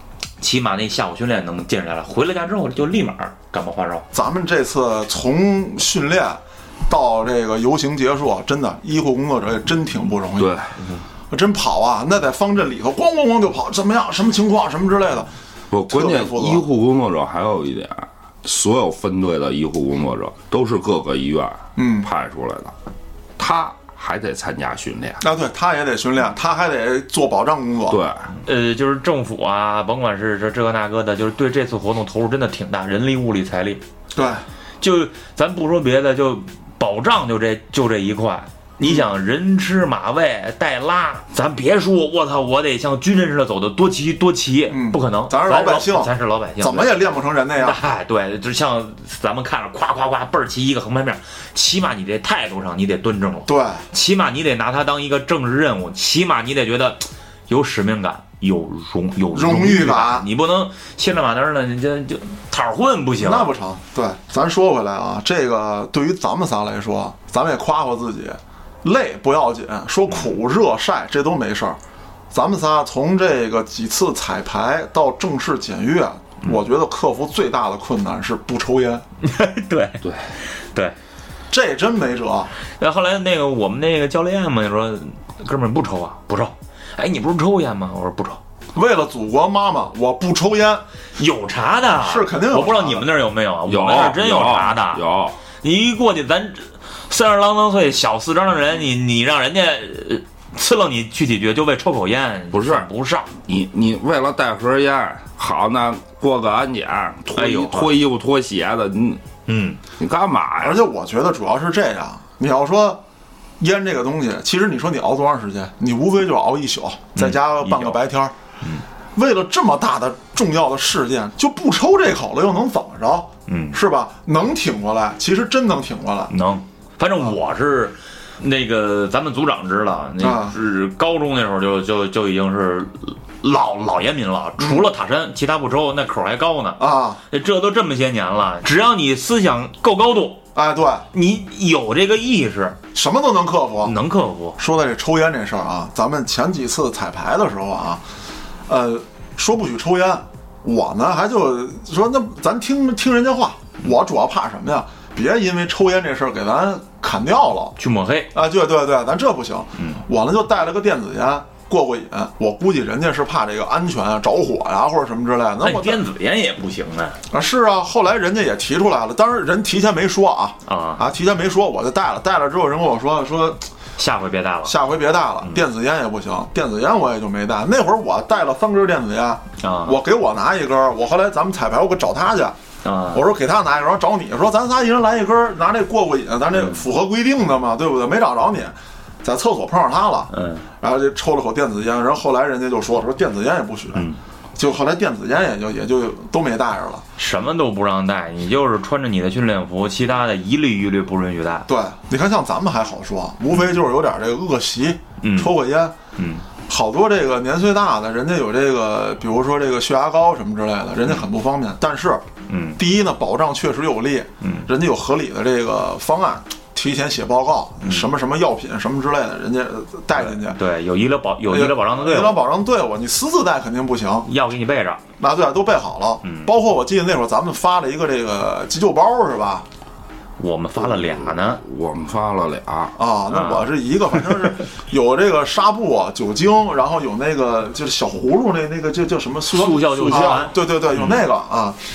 起码那下午训练能坚持下来。回了家之后就立马感冒发烧。咱们这次从训练到这个游行结束，真的医护工作者也真挺不容易。对，我真跑啊，那在方阵里头咣咣咣就跑，怎么样？什么情况？什么之类的？不，特别关键复杂医护工作者还有一点，所有分队的医护工作者都是各个医院嗯派出来的，他还得参加训练。啊，对，他也得训练，他还得做保障工作。对，呃，就是政府啊，甭管是这这个那个的，就是对这次活动投入真的挺大，人力、物力、财力。对，就咱不说别的，就保障就这就这一块。你想人吃马喂带拉，咱别说，我操，我得像军人似的走的多齐多齐，嗯不可能，咱是老百姓咱是老百姓，怎么也练不成人那样。哎， 对，就像咱们看着夸夸夸倍儿齐一个横排面，起码你这态度上你得端正了，对，起码你得拿它当一个政治任务，起码你得觉得有使命感，有荣有荣誉誉感你不能歇着马那儿呢，你这就讨儿混不行。那不成。对，咱说回来啊，这个对于咱们仨来说，咱们也夸夸自己，累不要紧，说苦热晒这都没事儿。咱们仨从这个几次彩排到正式检阅，我觉得克服最大的困难是不抽烟， 对对对，这真没辙。然后后来那个我们那个教练嘛，就说哥们儿你不抽啊，不抽。哎，你不是抽烟吗？我说不抽，为了祖国妈妈，我不抽烟。有茶的，是肯定有我不知道茶的你们那儿有没有啊？有我们那儿真有茶的。有你一过去，咱三十郎当岁、小四张的人，你你让人家呃刺楞你去几句，就为抽口烟，不是不上。你你为了带盒烟，好那过个安检，脱哎衣呦脱衣服脱鞋的，你嗯，你干嘛而呀？且我觉得主要是这样，你要说烟这个东西，其实你说你熬多长时间，你无非就是熬一宿，再加半个白天儿。为了这么大的重要的事件就不抽这口了，又能怎么着？嗯是吧？能挺过来，其实真能挺过来。能，反啊正我是。那个，咱们组长知道，那啊是高中那时候就就就已经是老老严民了，除了塔山，其他不抽，那口儿还高呢。啊，这都这么些年了，只要你思想够高度，哎，对，你有这个意识，什么都能克服。能克服。说到这抽烟这事儿啊，咱们前几次彩排的时候啊，呃，说不许抽烟，我呢还就说那咱听听人家话，我主要怕什么呀？别因为抽烟这事儿给咱砍掉了。去抹黑，啊，对对对，咱这不行。我呢就带了个电子烟过过瘾，我估计人家是怕这个安全啊、着火呀、或者什么之类的。那那你我电子烟也不行啊啊是啊，后来人家也提出来了，当然人提前没说啊啊！啊，提前没说，我就带了，带了之后人跟我说说下回别带了下回别带了，嗯电子烟也不行，电子烟我也就没带。那会儿我带了三根电子烟，啊！我给我拿一根儿，我后来咱们彩排我给找他去，啊，我说给他拿一根，然后找你说咱仨一人来一根儿，拿这过过瘾，咱嗯这符合规定的嘛，对不对？没找着你，在厕所碰上他了，嗯然后就抽了口电子烟，然后后来人家就说了说电子烟也不许，嗯就后来电子烟也就也就都没带着了。什么都不让带，你就是穿着你的训练服，其他的一律一律不允许带。对，你看像咱们还好说，无非就是有点这个恶习，嗯抽个烟，嗯，好多这个年岁大的，人家有这个，比如说这个血压高什么之类的，人家很不方便。但是，嗯第一呢，保障确实有力，嗯人家有合理的这个方案，提前写报告，什么什么药品什么之类的，人家带进去。嗯对，有医疗保有医哎疗保障的队医疗伍，保障队伍，你私自带肯定不行，药给你备着。那对啊都备好了。嗯包括我记得那会儿咱们发了一个这个急救包是吧？我们发了俩呢，我们发了俩，啊，嗯那我是一个，反正是有这个纱布、啊酒精，然后有那个就是小葫芦那那个叫叫什么塑速效救塑心胶丸，对对对，嗯有那个啊，